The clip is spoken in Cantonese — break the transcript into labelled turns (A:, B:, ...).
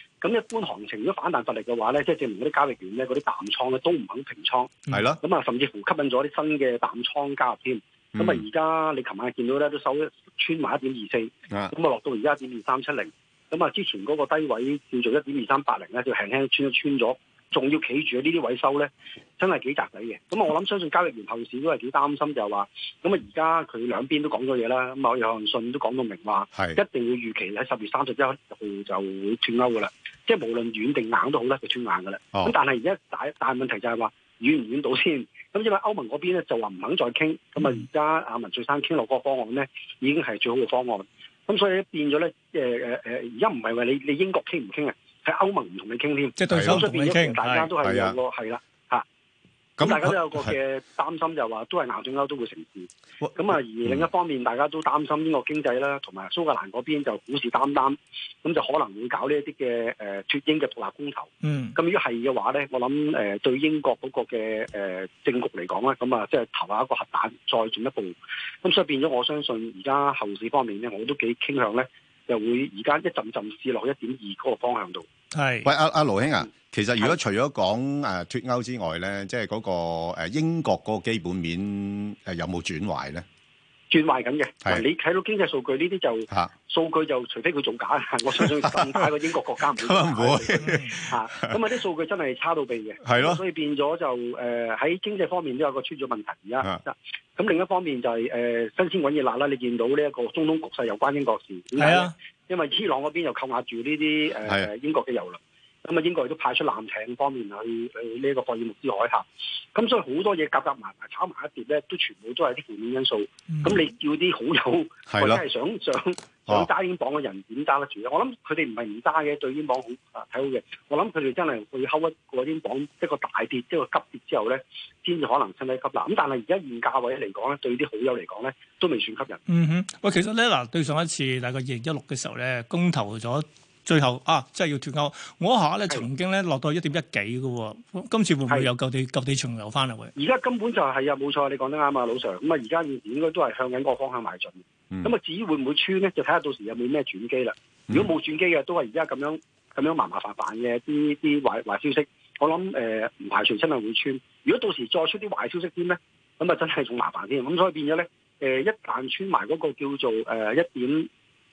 A: 咁一般行情如果反彈乏力嘅話咧，即係證明嗰啲交易員咧，嗰啲淡倉咧都唔肯平倉。
B: 係咯
A: 咁啊，甚至乎吸引咗啲新嘅淡倉加入添。咁啊，而家你琴晚見到咧都收一穿埋一點
B: 啊
A: 二四，咁啊落到而家一點二三七零。咁啊，之前嗰個低位叫做一點二三八零咧，就輕輕穿一穿咗。仲要企住喺呢啲位收咧，真係幾窄底嘅。咁啊，我諗相信交易員後市都係幾擔心，就係話咁啊，而家佢兩邊都講咗嘢啦。咁啊，約翰遜都講到明話，
B: 係
A: 一定要預期喺十月三十一號就會脱歐噶啦。即係無論軟定硬都好啦，佢脱硬噶啦。
B: 哦
A: 咁、但係而家大大問題就係話軟唔軟到先。咁因為歐盟嗰邊咧就話唔肯再傾，咁
C: 嗯
A: 啊而家阿文翠珊傾落嗰個方案咧已經係最好嘅方案。咁所以咧變咗咧，誒誒誒，而家唔係話你你英國傾唔傾啊，係歐盟唔同你傾添，
C: 即係對手唔同你傾
A: 咁所以變咗大家都係
B: 係啊
A: 有個係啦嚇。
B: 咁
A: 咁大家都有個
B: 係
A: 嘅擔心，就話都係硬脱歐都會成事。咁啊，而
B: 嗯
A: 另一方面，大家都擔心英國經濟啦，同埋蘇格蘭嗰邊就虎視眈眈，咁就可能會搞呢一啲嘅誒脱英嘅獨立公投。
C: 嗯
A: 咁如果係嘅話咧，我諗誒、呃、對英國嗰個嘅誒、呃政局嚟講咧，咁啊即係投下一個核彈，再進一步。咁所以變咗，我相信而家後市方面咧，我都幾傾向咧，就會而家一陣陣試落一點二嗰個方向度。
C: 係。
B: 喂，阿阿盧兄啊，其實如果除咗講誒脱歐之外咧，即係嗰個誒英國嗰個基本面誒有冇轉壞咧？
A: 轉壞緊嘅，
B: 係
A: 你睇到經濟數據呢啲就
B: 嚇
A: 數據就除非佢造假， 我相 信咁大個英國國家唔會造
B: 咁啊
A: 假
B: 唔會
C: 嗯
A: 嚇，咁啊啲數據真係差到痹嘅，
B: 係咯
A: 所以變咗就誒喺、經濟方面都有個出咗問題而
B: 啊
A: 家。咁另一方面就係、誒、新鮮滾熱辣啦，你見到呢一個中東局勢有關英國事，點解
C: 係
A: 呢
C: 啊？
A: 因為伊朗嗰邊又扣押住呢啲呃
B: 係啊
A: 誒英國嘅油輪，咁啊英國亦都派出艦艇方面去去呢一個霍爾木茲海峽，咁所以好多嘢夾夾埋埋炒埋一碟咧，都全部都係啲負面因素。咁、你叫啲好友
B: 係
A: 或者
B: 咯
A: 係想想
B: 哦
A: 想揸英鎊嘅人點揸得住咧？我諗佢哋唔係唔揸嘅，對英鎊好啊睇好嘅。我諗佢哋真係會睺一個英鎊一個大跌，一個急跌之後咧，先至可能趁低吸納。咁但係而家現價位嚟講咧，對啲好友嚟講咧，都未算吸引。
C: 嗯哼，喂，其實咧嗱，對上一次大概二零一六嘅時候咧，公投咗。最後啊，真係要脱歐，我一下咧曾經咧落到一點一幾嘅喎，今次會唔會有舊地舊地重遊翻啊？會
A: 而家根本就係啊，冇錯，你講得啱啊，老 Sir。咁啊，而家現時應該都係向緊個方向邁進。咁啊、至於會唔會穿咧，就睇下到時有冇咩轉機啦。如果冇轉機嘅，都係而家咁樣咁樣麻麻煩煩嘅啲啲壞壞消息。我諗誒唔排除真係會穿。如果到時再出啲壞消息添咧，咁啊真係仲麻煩添。咁所以變咗咧，誒、呃一旦穿埋嗰個叫做誒一點，